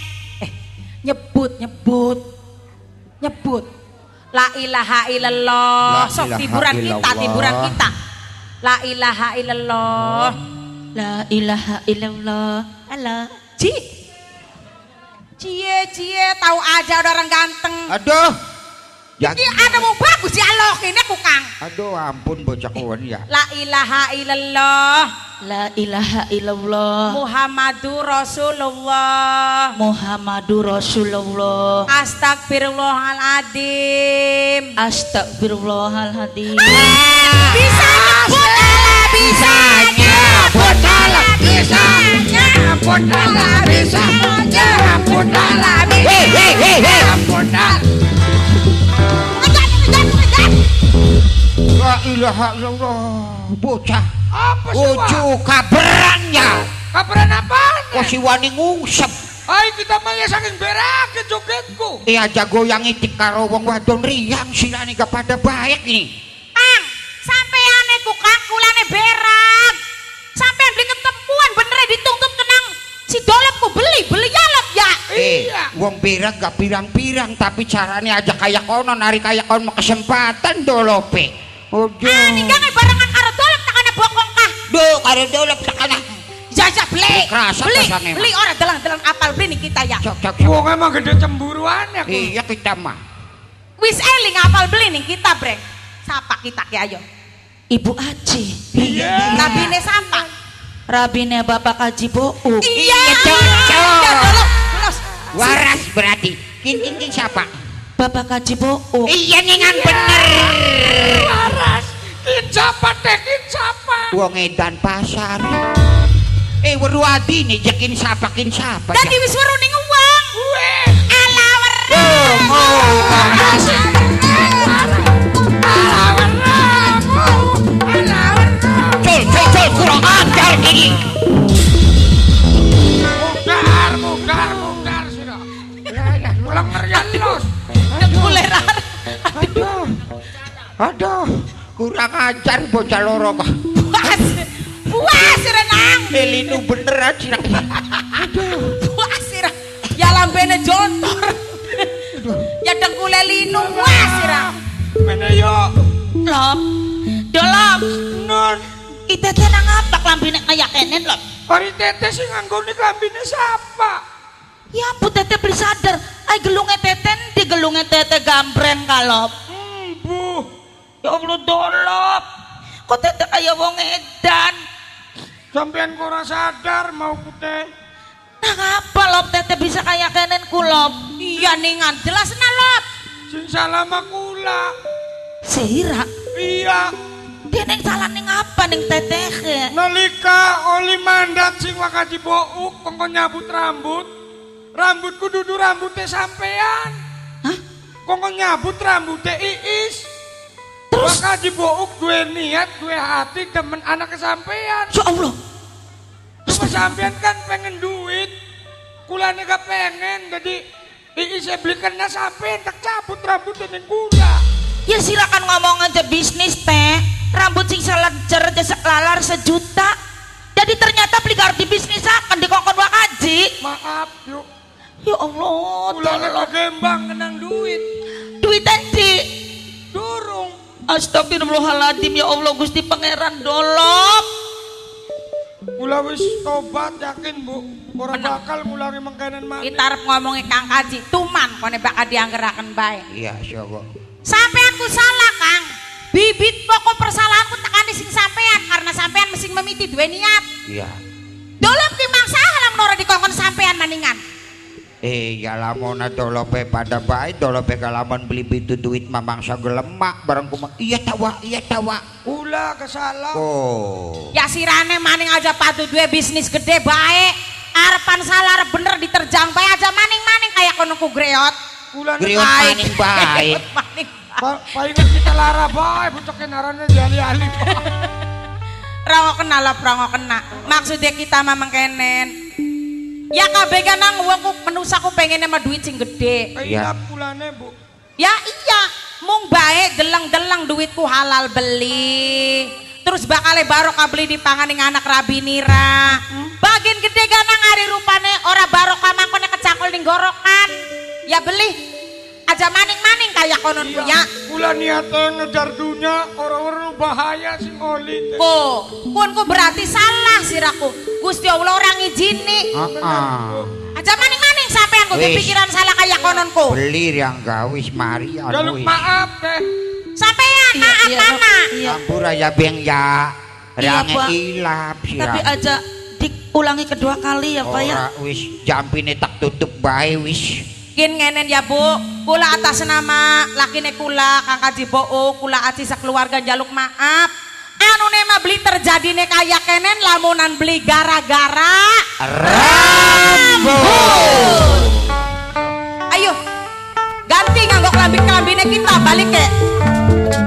Eh, nyebut, nyebut. nyebut la ilaha illallah La sok tiburan kita tiburan kita la ilaha illallah La ilaha illallah. Allah. Ci cie cie tahu aja udah orang ganteng Aduh. Ya, ini ada mau bagus dialog ini aku kang aduh ampun bocah kawan ya. la ilaha illallah La ilaha illallah. Muhammadur Rasulullah Muhammadur Rasulullah. Astagfirullahaladzim Astagfirullahaladzim. Bisa nyebut Allah bisa nyebut Allah bisa nyebut Allah bisa nyebut Allah bisa Hei hei hei hei. La ilaha illallah. Bocah. Apa sih, kabaran ya. Kabaran apaan? Kok si wani ngungsep. Ay, kita mah ya saking berake jogetku. Iya jago yang itik karo wong wadon riang silane gak pada baik ini. Ang, sampean ku kang kulane berak. Sampean beli ketempuan bener dituntut kenang si dolopku beli, beli yalop ya. Eh, Iya. wong berak gak pirang-pirang tapi caranya aja kayak kono nari kayak kono kesempatan dolope. Ojo. Ah, nih gange barengan karo dolop takane bokong kah. Duh, karo dolop sakana. Jajak beli, Kerasa beli, beli orang dalang-dalang apal beli nih kita ya. Cok cok cok. Wong emang gede cemburuan ya. Iya kita mah. Wis eling apal beli nih kita brek. Sapa kita ki ayo. Ibu Aji. Iya. Nabine sampa. Rabine Bapak Haji Bouk. Iya, cocok. Ya, dolop, terus. Waras berarti. Kin kin kin siapa? Bapak Haji Bouk. Iya ningan bener. Waras. Kin siapa teh? Kin siapa? Wong edan pasar. Eh weruadi nih jekin siapa kin siapa? Dadi wis weru ning uang. Ala weru. Col col col kurang ajar ini. Pulang ngeriat los. Kuleran. Aduh. Aduh. Kurang ajar bocah loro kok. Puas. Puas renang. Elinu bener aja. Puas ira. Ya lambene jontor. Ya dengkule linu puas ira. Mana yo? Lop. Dolop. Nun. Ite teh nang apa klambine kaya kenen lop. Hari tete sih nganggone klambine siapa? Ya ampun tete beli sadar. Ay gelunge teten di gelunge tete gambreng kalop. Hmm, bu. Ya Allah dolop. Kok tete kaya wong edan. Sampean kurang sadar mau kute. Nang apa lop tete bisa kaya kenen kulop. Iya ningan jelas nalop. Sing salah mah kula. Sehira. Iya. Dia neng salah neng apa neng teteh Nalika oli mandat sing wakaji bouk kongko nyabut rambut. Rambutku dudu rambutnya sampean. Hah? Kongko nyabut rambutnya iis. Terus wakaji bouk duwe niat, duwe hati demen anak kesampean. Ya Allah. Cuma sampean kan pengen duit. Kulanya gak pengen, jadi iis saya belikannya sampean tak cabut rambutnya ning kula. Ya silakan ngomong aja bisnis teh. Rambut sing selencer jasa lalar sejuta. Jadi ternyata beli gardi bisnis akan dikongkon wakaji. Maaf, yuk. Ya Allah, tolong. kegembang kenang duit. Duit tadi. Durung. Astagfirullahaladzim ya Allah Gusti Pangeran dolop. Kula wis tobat yakin bu, ora bakal ngulangi mengkanan mana. Kita arep ngomongi Kang Kaji, tuman kone bakal dianggeraken bae. Iya, syoko. Sampeanku salah, Kang. Bibit pokok persalahanku tekani sing sampean karena sampean mesti memiti duwe niat. Iya. Dolop timbang salah menora dikongkon sampean maningan. Eh, ya lamona dolope pada baik, dolope kalaman beli bitu duit mamang sagelemak barang kumang. Iya tawa, iya tawa. Kula kesalah. Oh. Ya sirane maning aja patu duwe bisnis gede bae. Arepan salah arep bener diterjang bae aja maning-maning kayak kono ku greot. Kula Griot maning baik. maning. pa, paingat kita lara bae bucokin narane jali-ali. Rango kena lah, rango kena. Maksudnya kita mamang kenen. Ya kabeh kan nang uangku menusaku pengen sama duit sing gede. Iya. Iya kulane bu. Ya iya, mung bae deleng-deleng duitku halal beli. Terus bakal barokah beli di panganing anak Rabi Nira. Bagian gede ganang hari rupane ora barokah mangkone kecangkul ning gorokan. Ya beli. Aja maning-maning kayak konon Iya. punya. Kula niate ngejar dunya ora-ora bahaya sing oli. ku berarti salah siraku. Gusti Allah orang izini. Heeh. Aja maning-maning sampean ku Wis. pikiran salah kayak kononku. Beli yang gawis mari Jaluk anu. maaf teh. Sampean Iya, maaf iya, mana? Iya. Ampura ya beng ya. Range ilap sih. Tapi aja diulangi kedua kali ya, Pak ya. Wis jampine tak tutup bae wis. Gin ngenen ya bu, kula atas nama lakine kula kang kaji boo, kula aci sekeluarga jaluk maaf. Anu nema beli terjadi nih kayak kenen lamunan beli gara-gara. Rambo. Ayo, ganti nganggo kelambi kelambine kita balik ke.